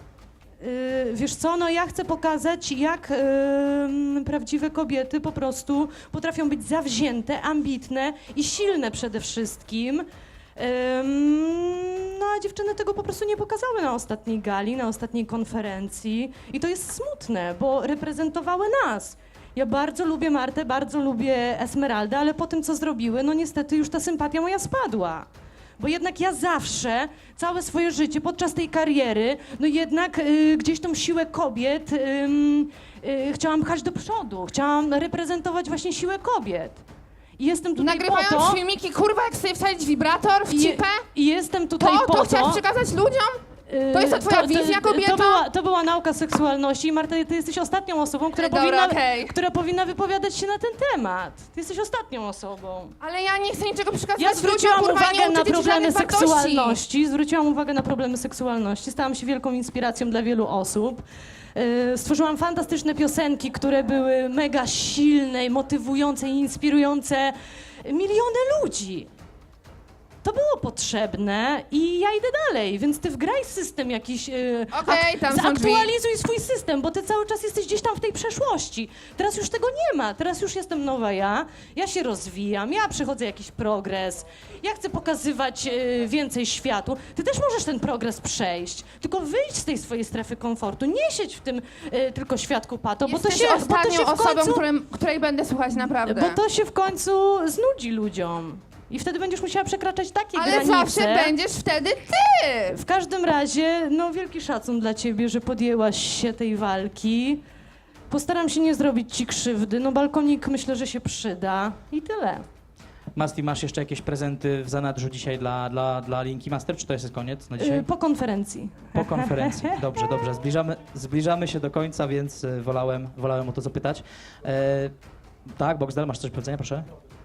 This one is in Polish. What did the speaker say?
Yy, wiesz co, no ja chcę pokazać, jak ym, prawdziwe kobiety po prostu potrafią być zawzięte, ambitne i silne przede wszystkim. No a dziewczyny tego po prostu nie pokazały na ostatniej gali, na ostatniej konferencji i to jest smutne, bo reprezentowały nas. Ja bardzo lubię Martę, bardzo lubię Esmeraldę, ale po tym, co zrobiły, no niestety już ta sympatia moja spadła. Bo jednak ja zawsze, całe swoje życie, podczas tej kariery, no jednak y, gdzieś tą siłę kobiet ym, y, chciałam pchać do przodu. Chciałam reprezentować właśnie siłę kobiet. I jestem tutaj Nagrywając po to... filmiki, kurwa, jak sobie wsadzić wibrator w I, cipę? I jestem tutaj To, po to to... chciałaś przekazać ludziom? Y, to jest twoja wizja, kobieto? To była, to była nauka seksualności. Marta, ty jesteś ostatnią osobą, która, Dobra, powinna, okej. która powinna wypowiadać się na ten temat. Ty jesteś ostatnią osobą. Ale ja nie chcę niczego przekazywać Ja zwróciłam ludziom, kurwa, uwagę nie na uczę dzieci problemy żadnych wartości. seksualności. Zwróciłam uwagę na problemy seksualności. Stałam się wielką inspiracją dla wielu osób. Yy, Stworzyłam fantastyczne piosenki, które były mega silne, motywujące i inspirujące miliony ludzi. To było potrzebne i ja idę dalej, więc ty wgraj system jakiś. Yy, Okej, tam są drzwi. zaktualizuj swój system, bo ty cały czas jesteś gdzieś tam w tej przeszłości. Teraz już tego nie ma. Teraz już jestem nowa ja. Ja się rozwijam, ja przechodzę jakiś progres. Ja chcę pokazywać yy, więcej światu. Ty też możesz ten progres przejść. Tylko wyjdź z tej swojej strefy komfortu. Nie siedź w tym yy, tylko świadku pato, bo to Jesteś się, bo to ostatnią się w osobą, końcu, którym, której będę słuchać naprawdę. bo to się w końcu znudzi ludziom. I wtedy będziesz musiała przekraczać takie Ale granice. zawsze będziesz wtedy ty! W każdym razie, no wielki szacun dla ciebie, że podjęłaś się tej walki. Postaram się nie zrobić ci krzywdy. No balkonik myślę, że się przyda. I tyle. Masti, masz jeszcze jakieś prezenty w zanadrzu dzisiaj dla, dla, dla Linki Master, czy to jest koniec na dzisiaj? Y, Po konferencji. Po konferencji. Dobrze, dobrze. Zbliżamy, zbliżamy się do końca, więc y, wolałem, wolałem o to zapytać. E, tak, Boxdel, masz coś do powiedzenia, proszę?